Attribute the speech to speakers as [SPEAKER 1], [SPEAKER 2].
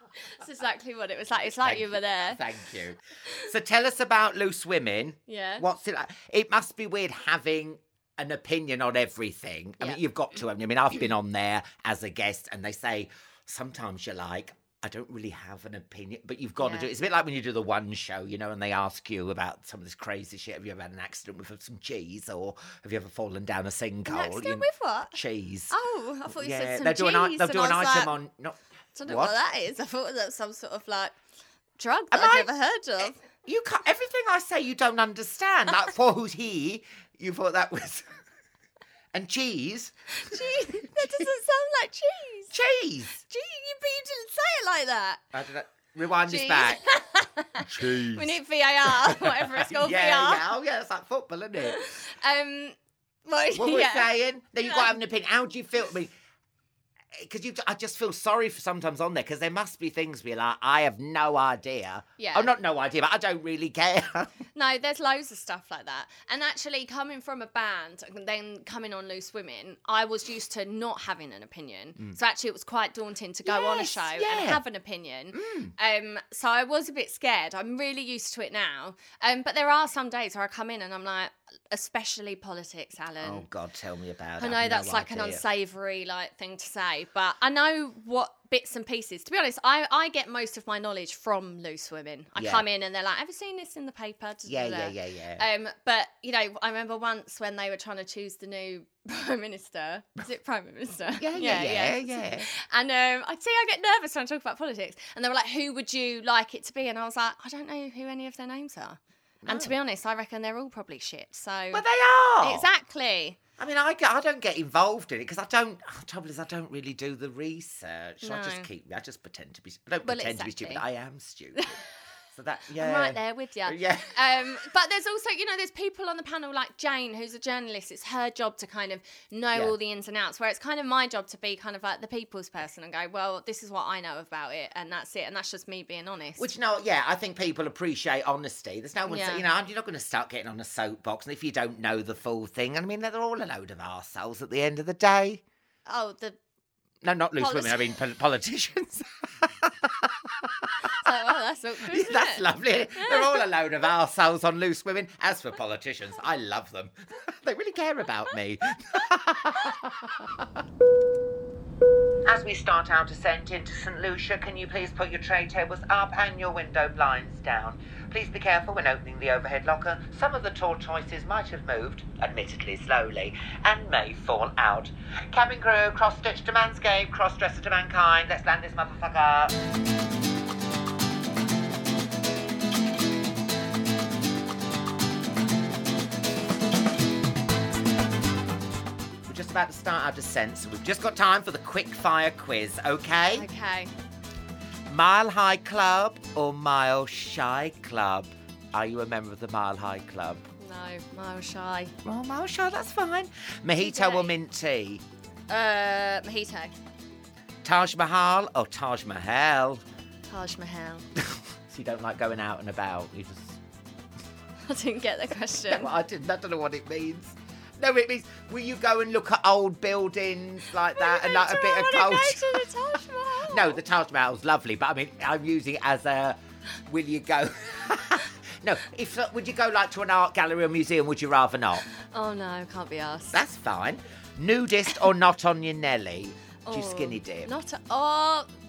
[SPEAKER 1] That's exactly what it was like. It's like you were there.
[SPEAKER 2] Thank you. So tell us about loose women.
[SPEAKER 1] Yeah.
[SPEAKER 2] What's it like? It must be weird having an opinion on everything. I
[SPEAKER 1] Yeah.
[SPEAKER 2] mean, you've got to. I mean, I've been on there as a guest, and they say sometimes you're like. I don't really have an opinion, but you've got to do it. It's a bit like when you do the one show, you know, and they ask you about some of this crazy shit. Have you ever had an accident with some cheese, or have you ever fallen down a sinkhole?
[SPEAKER 1] An accident
[SPEAKER 2] You-
[SPEAKER 1] with what?
[SPEAKER 2] cheese?
[SPEAKER 1] Oh, I thought you
[SPEAKER 2] yeah,
[SPEAKER 1] said some
[SPEAKER 2] they'll do an,
[SPEAKER 1] cheese,
[SPEAKER 2] they'll do an item
[SPEAKER 1] like,
[SPEAKER 2] on. Not,
[SPEAKER 1] I don't know
[SPEAKER 2] what?
[SPEAKER 1] what that is. I thought that was some sort of like drug that
[SPEAKER 2] Am
[SPEAKER 1] I've
[SPEAKER 2] I-
[SPEAKER 1] never heard of.
[SPEAKER 2] Eh, you can't. Everything I say, you don't understand. Like for who's he? You thought that was. And cheese.
[SPEAKER 1] Cheese. That doesn't sound like cheese.
[SPEAKER 2] Cheese.
[SPEAKER 1] Cheese. You, but you didn't say it like that.
[SPEAKER 2] I don't know. Rewind this
[SPEAKER 1] Cheese.
[SPEAKER 2] back. Cheese.
[SPEAKER 1] we need VAR, whatever it's called,
[SPEAKER 2] yeah,
[SPEAKER 1] VAR.
[SPEAKER 2] yeah. Oh, yeah, it's like football, isn't it?
[SPEAKER 1] Um, well,
[SPEAKER 2] What we're
[SPEAKER 1] yeah.
[SPEAKER 2] saying? No, you've got to have an opinion. How do you feel? I mean, because you, I just feel sorry for sometimes on there because there must be things where like I have no idea.
[SPEAKER 1] Yeah.
[SPEAKER 2] Oh, not no idea, but I don't really care.
[SPEAKER 1] No, there's loads of stuff like that. And actually, coming from a band and then coming on Loose Women, I was used to not having an opinion. So actually, it was quite daunting to go on a show
[SPEAKER 2] yeah.
[SPEAKER 1] and have an opinion. Um, so I was a bit scared. I'm really used to it now. Um, but there are some days where I come in and I'm like, especially politics, Alan.
[SPEAKER 2] oh God, tell me about
[SPEAKER 1] I
[SPEAKER 2] it.
[SPEAKER 1] know
[SPEAKER 2] I've no
[SPEAKER 1] that's like an unsavoury like thing to say, but I know what bits and pieces. To be honest, I, I get most of my knowledge from Loose Women. I
[SPEAKER 2] Yeah.
[SPEAKER 1] come in and they're like, "Have you seen this in the paper?"
[SPEAKER 2] Yeah, yeah, yeah, yeah.
[SPEAKER 1] Um, but you know, I remember once when they were trying to choose the new prime minister. Is it prime minister?
[SPEAKER 2] Yeah, yeah, yeah, yeah.
[SPEAKER 1] And um, I see, I get nervous when I talk about politics, and they were like, "Who would you like it to be?" And I was like, "I don't know who any of their names are." And to be honest, I reckon they're all probably shit. So
[SPEAKER 2] But they are
[SPEAKER 1] exactly.
[SPEAKER 2] I mean, I, I don't get involved in it because I don't. Ah, the trouble is, I don't really do the research. I just keep. I just pretend to be. I don't
[SPEAKER 1] Well,
[SPEAKER 2] pretend to be stupid. I am stupid. so that yeah.
[SPEAKER 1] I'm right there with you.
[SPEAKER 2] Yeah.
[SPEAKER 1] Um, but there's also, you know, there's people on the panel like Jane, who's a journalist. It's her job to kind of know
[SPEAKER 2] Yeah.
[SPEAKER 1] all the ins and outs. Where it's kind of my job to be kind of like the people's person and go, well, this is what I know about it, and that's it, and that's just me being honest.
[SPEAKER 2] Which you no, yeah, I think people appreciate honesty. There's no one,
[SPEAKER 1] Yeah.
[SPEAKER 2] you know, you're not going to start getting on a soapbox, and if you don't know the full thing, I mean, they're all a load of arseholes at the end of the day.
[SPEAKER 1] oh, the
[SPEAKER 2] No, not loose
[SPEAKER 1] Policy-
[SPEAKER 2] women. I mean, pol- politicians.
[SPEAKER 1] oh, well, that's awkward. isn't
[SPEAKER 2] That's
[SPEAKER 1] it?
[SPEAKER 2] lovely. They're all a load of arseholes on loose women. As for politicians, I love them. they really care about me. As we start our descent into St. Lucia, can you please put your tray tables up and your window blinds down? Please be careful when opening the overhead locker. Some of the tortoises might have moved, admittedly slowly, and may fall out. Cabin crew, cross stitch to manscape, cross dresser to mankind. Let's land this motherfucker. About to start our descent, so we've just got time for the quick fire quiz, okay?
[SPEAKER 1] Okay.
[SPEAKER 2] Mile High Club or Mile Shy Club? Are you a member of the Mile High Club?
[SPEAKER 1] No, mile shy.
[SPEAKER 2] Oh, Mile Shy, that's fine. Mojito or mint tea?
[SPEAKER 1] Uh, mojito.
[SPEAKER 2] Taj Mahal or Taj Mahal?
[SPEAKER 1] Taj Mahal.
[SPEAKER 2] So you don't like going out and about? You just.
[SPEAKER 1] I didn't get the question.
[SPEAKER 2] No, I didn't. I don't know what it means. No, it means will you go and look at old buildings like that and like a bit of culture?
[SPEAKER 1] Go to the Taj Mahal.
[SPEAKER 2] No, the Taj Mahal's lovely, but I mean, I'm using it as a. Will you go? no, if uh, would you go like to an art gallery or museum? Would you rather not?
[SPEAKER 1] Oh no, can't be asked.
[SPEAKER 2] That's fine. Nudist or not on your Nelly? Do you
[SPEAKER 1] Oh,
[SPEAKER 2] skinny dip?
[SPEAKER 1] Not a, oh,